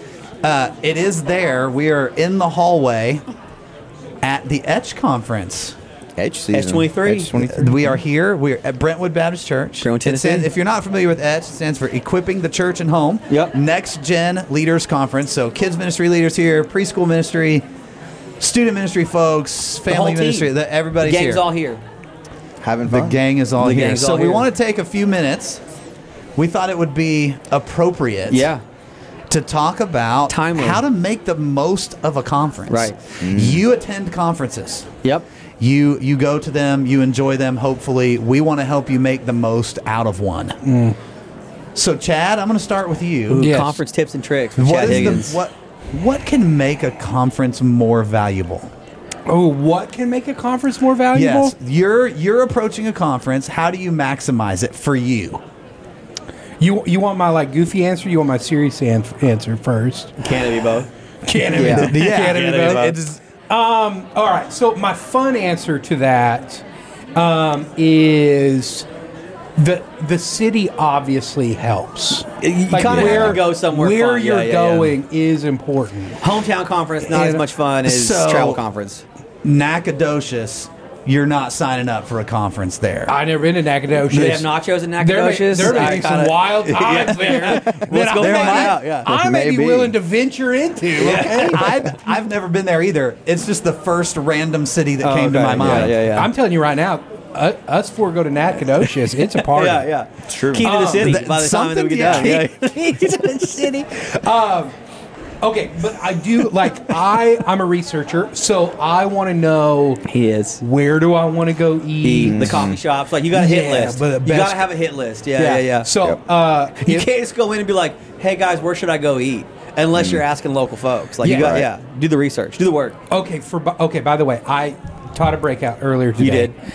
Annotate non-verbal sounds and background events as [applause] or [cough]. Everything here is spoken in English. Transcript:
uh, it is there. We are in the hallway at the Etch conference. Edge season. H23. Edge 23. We are here. We're at Brentwood Baptist Church. It Brentwood, stands- Tennessee. if you're not familiar with ETCH, it stands for Equipping the Church and Home. Yep. Next Gen Leaders Conference. So kids ministry leaders here, preschool ministry, student ministry folks, whole family team. ministry. The, everybody's Gang's here. all here. Having The fun. gang is all The here. gang's so all we here. want to take a few minutes. We thought it would be appropriate Yeah. to talk about Timely. how to make the most of a conference. Right. Mm-hmm. You attend conferences. Yep. You you go to them, you enjoy them, hopefully. We want to help you make the most out of one. Mm. So Chad, I'm going to start with you. Yes. Conference tips and tricks. From What Chad Higgins. is the what what can make a conference more valuable? Oh, what can make a conference more valuable? Yes, you're you're approaching a conference. How do you maximize it for you? You you want my like goofy answer? You want my serious an- answer first? Can it be both? Can it? Yeah. be- Yeah. Can Can it it be be both? both? It is- um. All right. So my fun answer to that um, is the the city obviously helps. You kind of have to go somewhere. Where fun. Yeah, you're yeah, yeah. going is important. Hometown conference not as And- much fun as So- travel conference. Nacogdoches, you're not signing up for a conference there. I never been to Nacogdoches. Do they have nachos in There may, Nacogdoches? there may I be some kinda- wild [laughs] odds there. that Let's go I find may- out, yeah. I may Maybe. be willing to venture into. [laughs] Okay? I've, I've never been there either. It's just the first random city that came to okay. my mind. Yeah, yeah, yeah. I'm telling you right now, uh, us four go to Nacogdoches. It's a [laughs] party. Yeah, yeah. True. Key to the Um, city th- by the time that something- we get done. yeah. Yeah. Key to the city. Okay, but I do like I. I'm a researcher, so I want to know He is. where do I want to go eat. the, the coffee shops. Like you got a hit Yeah, list. but the you best- got to have a hit list. Yeah, yeah, yeah. So Yep. uh, you if- can't just go in and be like, "Hey guys, where should I go eat?" Unless you're asking local folks. Like Yeah. you got, Right. yeah. Do the research. Do the work. Okay, for bu- okay. By the way, I taught a breakout earlier today. did.